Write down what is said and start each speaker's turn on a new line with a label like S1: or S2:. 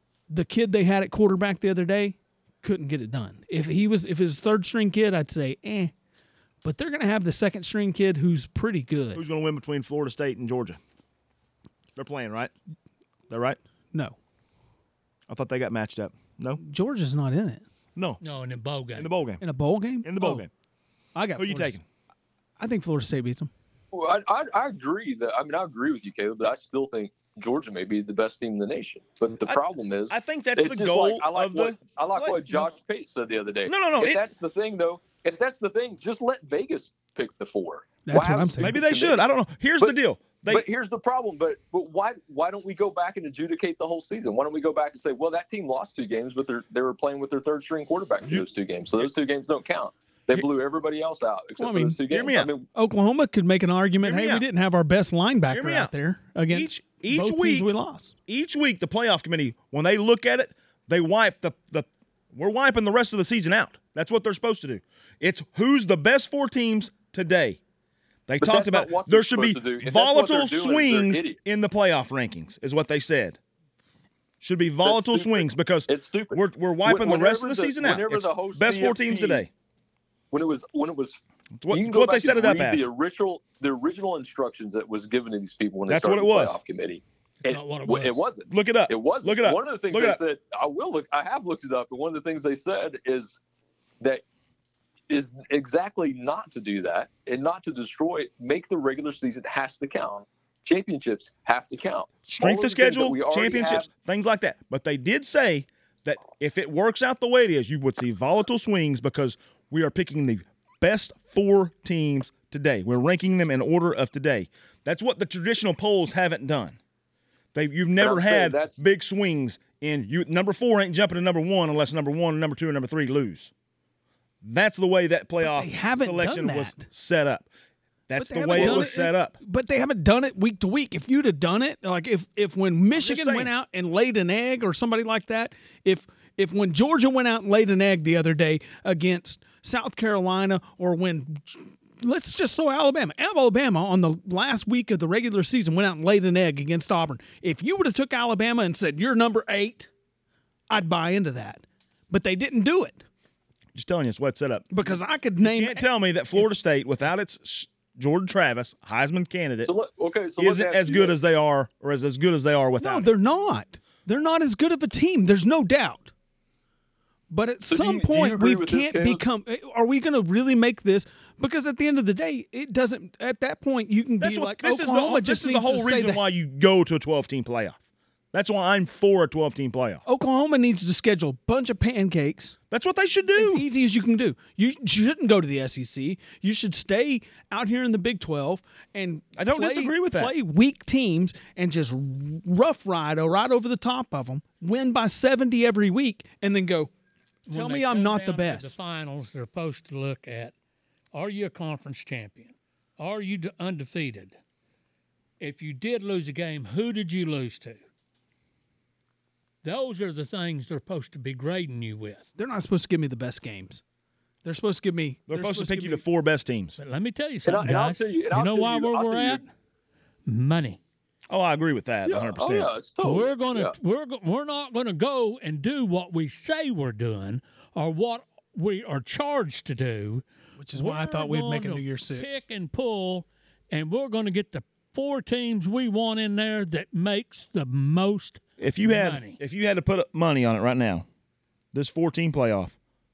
S1: the kid they had at quarterback the other day couldn't get it done. If he was if his third string kid, I'd say eh, but they're gonna have the second string kid who's pretty good.
S2: Who's going to win between Florida State and Georgia? They're playing, right? They're right.
S1: No,
S2: I thought they got matched up. No,
S1: Georgia's not in it
S2: no,
S3: no, and then bowl game.
S2: in the bowl game.
S1: in a bowl game.
S2: In the bowl
S1: Oh,
S2: game.
S1: I got.
S2: Who you
S1: Florida
S2: taking?
S1: S- I think Florida State beats them.
S4: Well, I, I, I agree that I mean I agree with you, Caleb, but I still think Georgia may be the best team in the nation. But the
S2: I-
S4: problem is,
S2: I think that's
S4: it's
S2: the
S4: just
S2: goal
S4: Like, I like
S2: of the.
S4: what, I like
S2: what?
S4: what, Josh Pate said the other day.
S2: No, no, no,
S4: If
S2: it-
S4: that's the thing, though, if that's the thing, just let Vegas pick the four.
S1: That's
S4: Why
S1: what I'm
S4: have
S1: saying.
S2: Maybe
S4: people
S2: they should.
S4: commit?
S2: I don't know. Here's the
S4: But-
S2: deal. They
S4: but here's the problem. But but why why don't we go back and adjudicate the whole season? Why don't we go back and say, well, that team lost two games, but they they were playing with their third string quarterback in
S2: You-
S4: those two games, so those two games don't count. They blew everybody else out except
S1: Well, I mean,
S4: for those two
S2: hear
S4: games.
S2: me
S4: I
S2: out.
S4: mean,
S1: Oklahoma could make an argument.
S2: Hear me
S1: Hey, we
S2: out.
S1: didn't have our best
S2: Hear
S1: linebacker
S2: me
S1: out
S2: out.
S1: there against
S2: Each- each
S1: both teams
S2: week-
S1: we lost.
S2: each week the playoff committee when they look at it they wipe the the we're wiping the rest of the season out that's what they're supposed to do it's who's the best four teams today they
S4: But
S2: talked
S4: that's not
S2: about
S4: what
S2: there
S4: they're
S2: should be
S4: supposed to do. If that's what
S2: volatile
S4: they're doing, they're
S2: swings
S4: idiots.
S2: in the playoff rankings is what they said should be volatile
S4: stupid.
S2: swings because
S4: It's stupid.
S2: we're, we're wiping the
S4: Whenever
S2: rest of the,
S4: the-
S2: season out
S4: whenever
S2: It's
S4: the whole
S2: best four teams
S4: CFP
S2: today
S4: when it was when it was
S2: it's what,
S4: you can
S2: it's
S4: go
S2: what
S4: back
S2: they set
S4: and
S2: it up
S4: read
S2: as
S4: the original the original instructions that was given to these people when they
S2: That's
S4: started
S2: what it was.
S4: the playoff committee.
S3: not what it
S4: w-
S3: was.
S4: It wasn't.
S2: look it up
S4: It wasn't.
S2: look it up
S4: One of the things
S2: look
S4: they
S2: it up.
S4: said, I will look. I have looked it up, and one of the things they said is that is exactly not to do that and not to destroy. Make the regular season has to count. Championships have to count.
S2: strength of
S4: All of the things that
S2: schedule,
S4: we already
S2: championships, things like that. But they did say that if it works out the way it is, you would see volatile swings because we are picking the best four teams today. We're ranking them in order of today. That's what the traditional polls haven't done. They've you've never
S4: I'm saying
S2: had
S4: that's-
S2: big swings in you number four ain't jumping to number one unless number one, number two, and number three lose. That's the way that playoff
S1: they haven't
S2: selection
S1: done
S2: was
S1: that.
S2: set up. That's
S1: But
S2: the
S1: they
S2: way
S1: haven't
S2: it
S1: done
S2: was set up.
S1: But they haven't done it week to week. If you'd have done it, like if if when Michigan
S2: saying.
S1: went out and laid an egg or somebody like that, if if when Georgia went out and laid an egg the other day against South Carolina or when let's just throw Alabama. Alabama on the last week of the regular season went out and laid an egg against Auburn. If you would have took Alabama and said you're number 8, I'd buy into that. But they didn't do it
S2: Just telling you, it's what's set up.
S1: because I could name
S2: You can't tell me that Florida State, without its sh- Jordan Travis Heisman candidate,
S4: So let, okay, so let me
S2: isn't
S4: ask
S2: as
S4: you
S2: good
S4: this.
S2: as they are, or is as good as they are
S1: No,
S2: without. him.
S1: they're not. They're not as good of a team. There's no doubt. But at
S4: do
S1: some
S4: you- do you
S1: point,
S4: agree
S1: we
S4: with this,
S1: can't
S4: Caleb?
S1: become. eh, Are we going to really make this? Because at the end of the day, it doesn't. At that point, you can
S2: That's
S1: be
S2: what
S1: like,
S2: this
S1: Oklahoma
S2: is. The,
S1: just
S2: this is the
S1: needs
S2: whole
S1: to say
S2: reason
S1: that-
S2: why you go to a 12-team playoff. That's why I'm for a 12-team playoff.
S1: Oklahoma needs to schedule a bunch of pancakes
S2: That's what they should
S1: as
S2: do.
S1: easy as you can do. You shouldn't go to the SEC. You should stay out here in the Big 12 and
S2: I don't
S1: play-
S2: disagree with that.
S1: Play weak teams and just rough ride or right over the top of them, win by 70 every week, and then go,
S3: When
S1: tell
S3: they
S1: me I'm
S3: come
S1: not the
S3: down to The
S1: best.
S3: finals they're supposed to look at: Are you a conference champion? Are you d- undefeated? If you did lose a game, who did you lose to? Those are the things they're supposed to be grading you with.
S1: They're not supposed to give me the best games. They're supposed to give me.
S2: They're, supposed, to pick you
S1: give
S2: the
S1: me-
S2: four best teams.
S3: But let me tell you
S4: And I-
S3: something,
S4: and I'll
S3: guys.
S4: tell you- and I'll
S3: know
S4: tell
S3: why
S4: you-
S3: where
S4: I'll
S3: we're
S4: tell
S3: at?
S4: you-
S3: Money.
S2: Oh, I agree with that,
S4: Yeah.
S2: 100.
S4: Oh,
S2: percent
S4: yeah, it's totally,
S3: we're gonna
S4: yeah.
S3: we're go- we're not gonna go and do what we say we're doing or what we are charged to do.
S1: Which is why I
S3: We're
S1: thought we'd make a
S3: gonna
S1: New Year's Six.
S3: Pick and pull, and we're gonna get the four teams we want in there that makes the most.
S2: If you had,
S3: Money.
S2: if you had to put up money on it right now, this 14 playoff,